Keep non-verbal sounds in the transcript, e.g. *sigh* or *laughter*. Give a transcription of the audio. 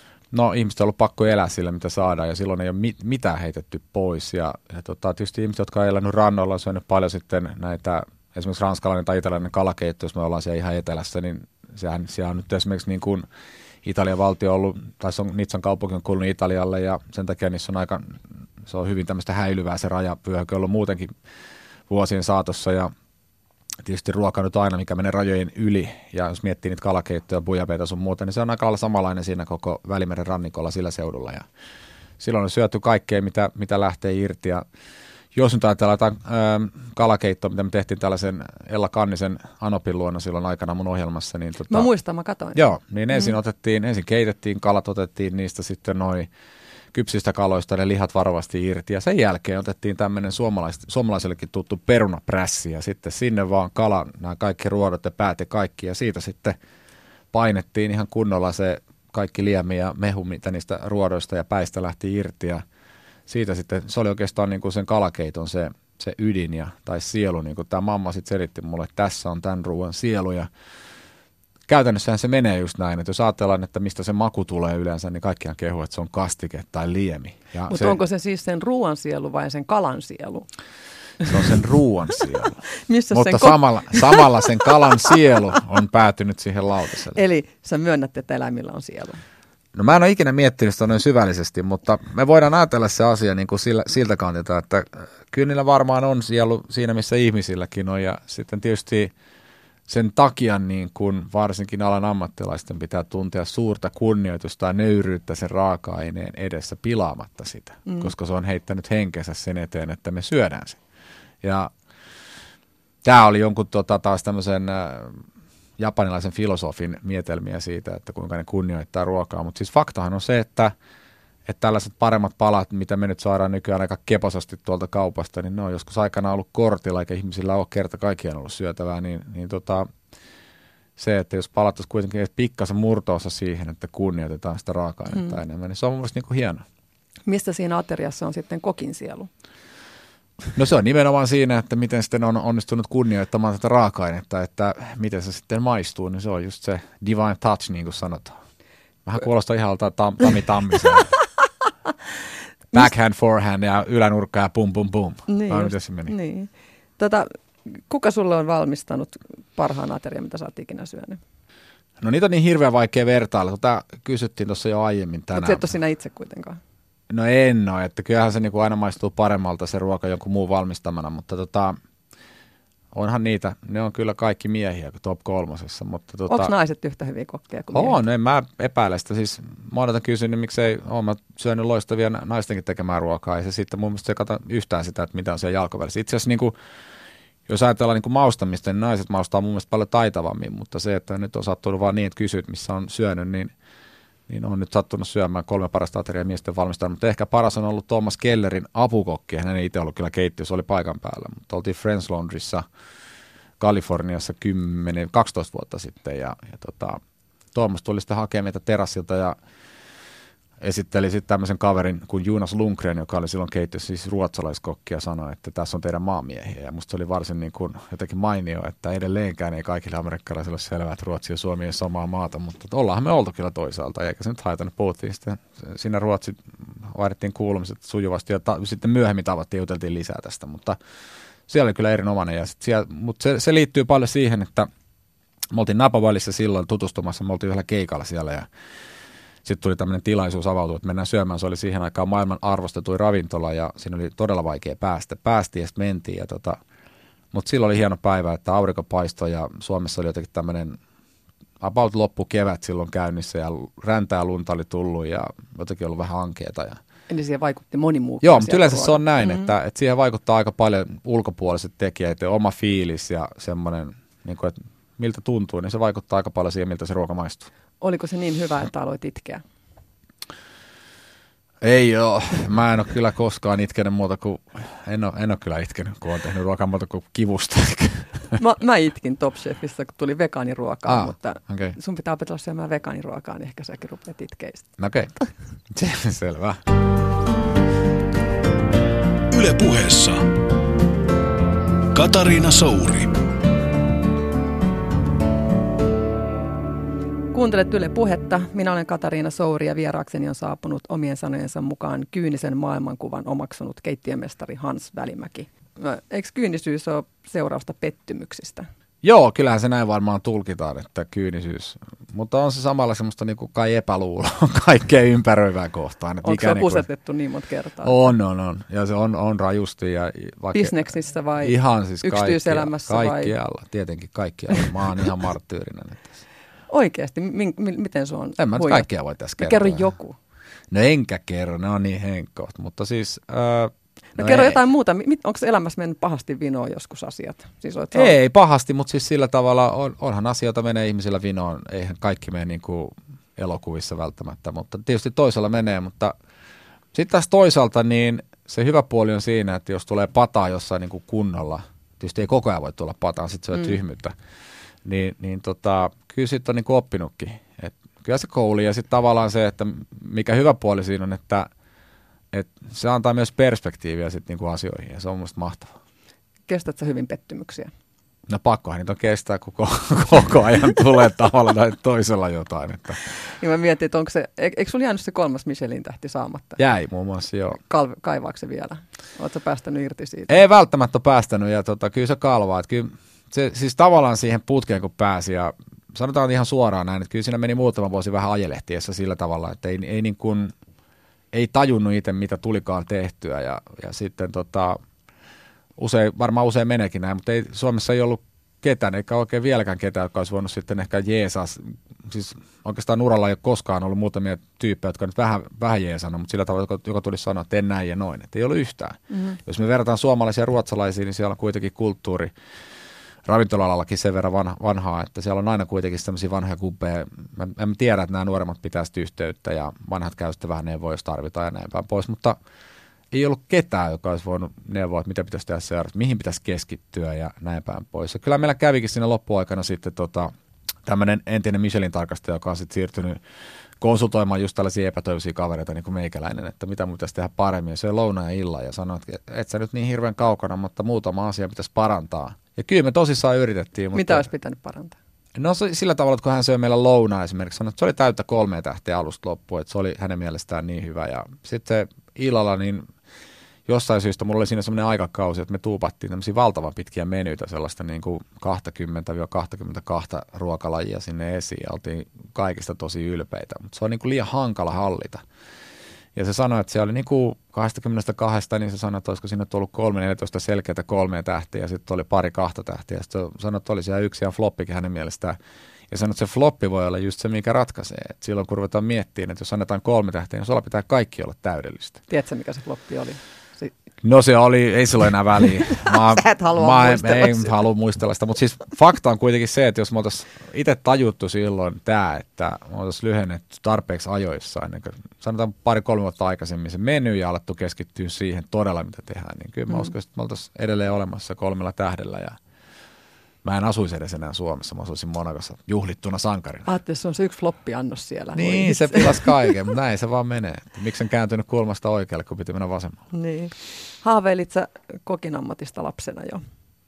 no ihmiset on ollut pakko elää sillä, mitä saadaan, ja silloin ei ole mit, mitään heitetty pois. Ja, ja tota, tietysti ihmiset, jotka on elänyt rannoilla, on syönyt paljon sitten näitä, esimerkiksi ranskalainen tai italialainen kalakeitto, jos me ollaan siellä ihan etelässä, niin sehän, siellä on nyt esimerkiksi niin kuin Italian valtio on ollut, tai on Nitsan kaupunki on kuulunut Italialle, ja sen takia niissä on aika, se on hyvin tämmöistä häilyvää se rajavyöhyke ollut muutenkin vuosien saatossa, ja tietysti ruoka nyt aina, mikä menee rajojen yli, ja jos miettii niitä kalakeittoja, bujabeita sun muuta, niin se on aika samanlainen siinä koko Välimeren rannikolla sillä seudulla, ja silloin on syöty kaikkea, mitä, mitä lähtee irti, ja jos nyt ajatellaan jotain ö, kalakeittoa, mitä me tehtiin tällaisen Ella Kannisen Anopin luona silloin aikana mun ohjelmassa, niin tota, Mä muistan, mä katoin. Joo, niin ensin mm. otettiin, ensin keitettiin kalat, otettiin niistä sitten noin kypsistä kaloista ne lihat varovasti irti. Ja sen jälkeen otettiin tämmöinen suomalais, suomalaisellekin tuttu perunaprässi. Ja sitten sinne vaan kala, nämä kaikki ruodot ja päät ja kaikki. Ja siitä sitten painettiin ihan kunnolla se kaikki liemi ja mehu, mitä niistä ruodoista ja päistä lähti irti. Ja siitä sitten, se oli oikeastaan niin kuin sen kalakeiton se, se ydin ja, tai sielu, niin kuin tämä mamma sitten selitti mulle, että tässä on tämän ruoan sielu. Ja käytännössähän se menee just näin, että jos ajatellaan, että mistä se maku tulee yleensä, niin kaikkihan kehuu, että se on kastike tai liemi. Mutta se, onko se siis sen ruoan sielu vai sen kalan sielu? se on sen ruoan sielu. *laughs* Missä Mutta sen ko- samalla, samalla sen kalan sielu on päätynyt siihen lautaselle. Eli sä myönnät, että eläimillä on sielu. No mä en ole ikinä miettinyt sitä noin syvällisesti, mutta me voidaan ajatella se asia niin kuin sillä, siltä kantilta, että kyllä niillä varmaan on sielu siinä, missä ihmisilläkin on. Ja sitten tietysti sen takia niin kuin varsinkin alan ammattilaisten pitää tuntea suurta kunnioitusta ja nöyryyttä sen raaka-aineen edessä pilaamatta sitä, mm. koska se on heittänyt henkensä sen eteen, että me syödään se. Ja tämä oli jonkun tota, taas tämmöisen äh, japanilaisen filosofin mietelmiä siitä, että kuinka ne kunnioittaa ruokaa. Mutta siis faktahan on se, että, että tällaiset paremmat palat, mitä me nyt saadaan nykyään aika keposasti tuolta kaupasta, niin ne on joskus aikana ollut kortilla, eikä ihmisillä ole kerta kaikkiaan ollut syötävää, niin, niin tota, se, että jos palattaisiin kuitenkin edes pikkasen murtoossa siihen, että kunnioitetaan sitä raaka-ainetta mm. enemmän, niin se on mun mielestä niin hienoa. Mistä siinä ateriassa on sitten kokin sielu? No se on nimenomaan siinä, että miten sitten on onnistunut kunnioittamaan tätä raaka-ainetta, että miten se sitten maistuu, niin se on just se divine touch, niin kuin sanotaan. Vähän kuulostaa ihan tam, Tami Tammiselta. *laughs* *laughs* Backhand, forehand ja ylänurkka ja pum pum pum. Niin, Vai just, miten se meni? niin. Tota, kuka sulle on valmistanut parhaan aterian, mitä sä oot ikinä syönyt? No niitä on niin hirveän vaikea vertailla. Tota kysyttiin tuossa jo aiemmin Mutta tänään. sä et ole sinä itse kuitenkaan. No en ole, että kyllähän se niinku aina maistuu paremmalta se ruoka jonkun muun valmistamana, mutta tota, onhan niitä, ne on kyllä kaikki miehiä top kolmosessa. Mutta tota, Onko naiset yhtä hyviä kokkeja kuin On, en mä epäile sitä. Siis monelta kysyn, niin miksei oon mä syönyt loistavia naistenkin tekemään ruokaa. Ja se sitten mun mielestä se kata yhtään sitä, että mitä on siellä jalkovälissä. Itse asiassa niin kuin, jos ajatellaan niin kuin maustamista, niin naiset maustaa mun mielestä paljon taitavammin, mutta se, että nyt on sattunut vaan niin, että kysyt, missä on syönyt, niin niin on nyt sattunut syömään kolme parasta ateriaa miesten valmistaa, mutta ehkä paras on ollut Thomas Kellerin apukokki. Hän ei itse ollut kyllä keittiössä, oli paikan päällä, mutta oltiin Friends Laundryssa Kaliforniassa 10-12 vuotta sitten ja, ja tota, Tuomas tuli sitten hakemaan meitä terassilta ja esitteli sitten tämmöisen kaverin kuin Jonas Lundgren, joka oli silloin keittiössä siis ruotsalaiskokki ja sanoi, että tässä on teidän maamiehiä. Ja musta se oli varsin niin kuin jotenkin mainio, että edelleenkään ei kaikille amerikkalaisille ole selvää, että Ruotsi ja Suomi ei samaa maata, mutta ollaanhan me oltu kyllä toisaalta, eikä se nyt haitannut. Puhuttiin sitten siinä Ruotsi, vaihdettiin kuulumiset sujuvasti ja ta- sitten myöhemmin tavattiin juteltiin lisää tästä, mutta siellä oli kyllä erinomainen. Ja sit siellä, mutta se, se, liittyy paljon siihen, että me oltiin Napavallissa silloin tutustumassa, me oltiin yhdellä keikalla siellä ja sitten tuli tämmöinen tilaisuus avautua, että mennään syömään. Se oli siihen aikaan maailman arvostetuin ravintola ja siinä oli todella vaikea päästä. Päästiin ja sitten mentiin. Ja tota, mutta silloin oli hieno päivä, että aurinko paistoi ja Suomessa oli jotenkin tämmöinen about loppu kevät silloin käynnissä ja räntää lunta oli tullut ja jotenkin ollut vähän ankeeta. Ja Eli siihen vaikutti moni muu. Joo, mutta yleensä se on näin, mm-hmm. että, että siihen vaikuttaa aika paljon ulkopuoliset tekijät ja oma fiilis ja semmoinen, niin kuin, että miltä tuntuu, niin se vaikuttaa aika paljon siihen, miltä se ruoka maistuu. Oliko se niin hyvä, että aloit itkeä? Ei joo, mä en ole kyllä koskaan itkenyt muuta kuin, en ole, en ole kyllä itkenyt, kun olen tehnyt ruokaa muuta kuin kivusta. mä, mä itkin Top Chefissa, kun tuli vegaaniruokaa, ah, mutta okay. sun pitää opetella syömään vegaaniruokaa, niin ehkä säkin rupeat itkeistä. Okei, okay. selvä. Yle puheessa Katariina Souri. Kuuntelet Yle Puhetta. Minä olen Katariina Souri ja vieraakseni on saapunut omien sanojensa mukaan kyynisen maailmankuvan omaksunut keittiömestari Hans Välimäki. Eikö kyynisyys ole seurausta pettymyksistä? Joo, kyllähän se näin varmaan tulkitaan, että kyynisyys. Mutta on se samalla semmoista niin kuin kai epäluuloa *laughs* kaikkea ympäröivää kohtaan. Että Onko se niinku- pusetettu niin monta kertaa? On, on, on. Ja se on, on rajusti. Ja vaikka, Bisneksissä vai ihan siis yksityiselämässä? Kaikkia, kaikkialla, vai? tietenkin kaikkialla. Mä oon ihan marttyyrinen. Että Oikeasti, mi- mi- miten se on? En mä nyt kaikkea voi tässä kertoa. Kerro joku. No enkä kerro, ne on niin henkkoot, mutta siis... Äh, No, no kerro ei. jotain muuta. Onko elämässä mennyt pahasti vinoon joskus asiat? Siis ei, ei pahasti, mutta siis sillä tavalla on, onhan asioita menee ihmisillä vinoon. Eihän kaikki mene niin kuin elokuvissa välttämättä, mutta tietysti toisella menee. Mutta sitten taas toisaalta niin se hyvä puoli on siinä, että jos tulee pataa jossain niin kuin kunnolla, tietysti ei koko ajan voi tulla pataan, sitten se on mm. tyhmyyttä niin, niin tota, kyllä siitä on niin oppinutkin. Et kyllä se kouli ja sitten tavallaan se, että mikä hyvä puoli siinä on, että et se antaa myös perspektiiviä sit niinku asioihin ja se on musta mahtavaa. Kestätkö hyvin pettymyksiä? No pakkohan niitä on kestää, kun koko, *laughs* koko ajan tulee tavalla tai toisella jotain. Että. Ja mä mietin, että onko se, eikö sulla jäänyt se kolmas Michelin tähti saamatta? Jäi muun muassa, joo. Kalv, kaivaako se vielä? Oletko päästänyt irti siitä? Ei välttämättä päästänyt ja tota, kyllä se kalvaa. Että kyllä se, siis tavallaan siihen putkeen kun pääsi ja sanotaan ihan suoraan näin, että kyllä siinä meni muutama vuosi vähän ajelehtiessä sillä tavalla, että ei, ei, niin kuin, ei tajunnut itse, mitä tulikaan tehtyä ja, ja sitten tota, usein, varmaan usein meneekin näin, mutta ei, Suomessa ei ollut ketään, eikä oikein vieläkään ketään, joka olisi voinut sitten ehkä jeesas. Siis oikeastaan uralla ei ole koskaan ollut muutamia tyyppejä, jotka nyt vähän, vähän jeesannut, mutta sillä tavalla, joka, joka tulisi sanoa, että en näin ja noin. Että ei ollut yhtään. Mm-hmm. Jos me verrataan suomalaisia ja ruotsalaisia, niin siellä on kuitenkin kulttuuri, ravintolalallakin sen verran vanha, vanhaa, että siellä on aina kuitenkin sellaisia vanhoja kubbeja. Mä, mä tiedän, että nämä nuoremmat pitää yhteyttä ja vanhat käy sitten vähän neuvoa, jos tarvitaan ja näin päin pois, mutta ei ollut ketään, joka olisi voinut neuvoa, että mitä pitäisi tehdä seuraavaksi, mihin pitäisi keskittyä ja näin päin pois. Ja kyllä meillä kävikin siinä loppuaikana sitten tota, tämmöinen entinen Michelin tarkastaja, joka on sitten siirtynyt konsultoimaan just tällaisia epätoivoisia kavereita niin kuin meikäläinen, että mitä mun pitäisi tehdä paremmin. Ja se lounaa ja illa ja sanoi, että et sä nyt niin hirveän kaukana, mutta muutama asia pitäisi parantaa. Ja kyllä me tosissaan yritettiin. Mutta... Mitä olisi pitänyt parantaa? No sillä tavalla, että kun hän söi meillä lounaa esimerkiksi, sanoi, että se oli täyttä kolme tähteä alusta loppuun, että se oli hänen mielestään niin hyvä. Ja sitten se illalla, niin jossain syystä mulla oli siinä semmoinen aikakausi, että me tuupattiin tämmöisiä valtavan pitkiä menyitä, sellaista niin kuin 20-22 ruokalajia sinne esiin ja oltiin kaikista tosi ylpeitä, mutta se on niin kuin liian hankala hallita. Ja se sanoi, että se oli niin kuin 22, niin se sanoi, että olisiko siinä tullut 3-14 selkeitä kolmea tähtiä ja sitten oli pari kahta tähtiä. Sitten sanoi, että oli siellä yksi ja floppikin hänen mielestään. Ja sanoi, että se floppi voi olla just se, mikä ratkaisee. Et silloin kun ruvetaan miettimään, että jos annetaan kolme tähtiä, niin sulla pitää kaikki olla täydellistä. Tiedätkö, mikä se floppi oli? No se oli, ei sillä enää väliä. Mä, *laughs* Sä et halua mä, muistella ei, sitä. halua muistella sitä, mutta siis fakta on kuitenkin se, että jos me oltaisiin itse tajuttu silloin tämä, että me oltaisiin lyhennetty tarpeeksi ajoissa, ennen kuin sanotaan pari-kolme vuotta aikaisemmin se meny ja alettu keskittyä siihen todella, mitä tehdään, niin kyllä mä Mm. uskon, että me oltaisiin edelleen olemassa kolmella tähdellä ja mä en asuisi edes enää Suomessa, mä asuisin Monakossa juhlittuna sankarina. Ajattelin, se on se yksi floppiannos siellä. Niin, Voi se pilasi kaiken, mutta *laughs* näin se vaan menee. Miksi en kääntynyt kulmasta oikealle, kun piti mennä vasemmalle? Niin. Haaveilit sä kokin ammatista lapsena jo?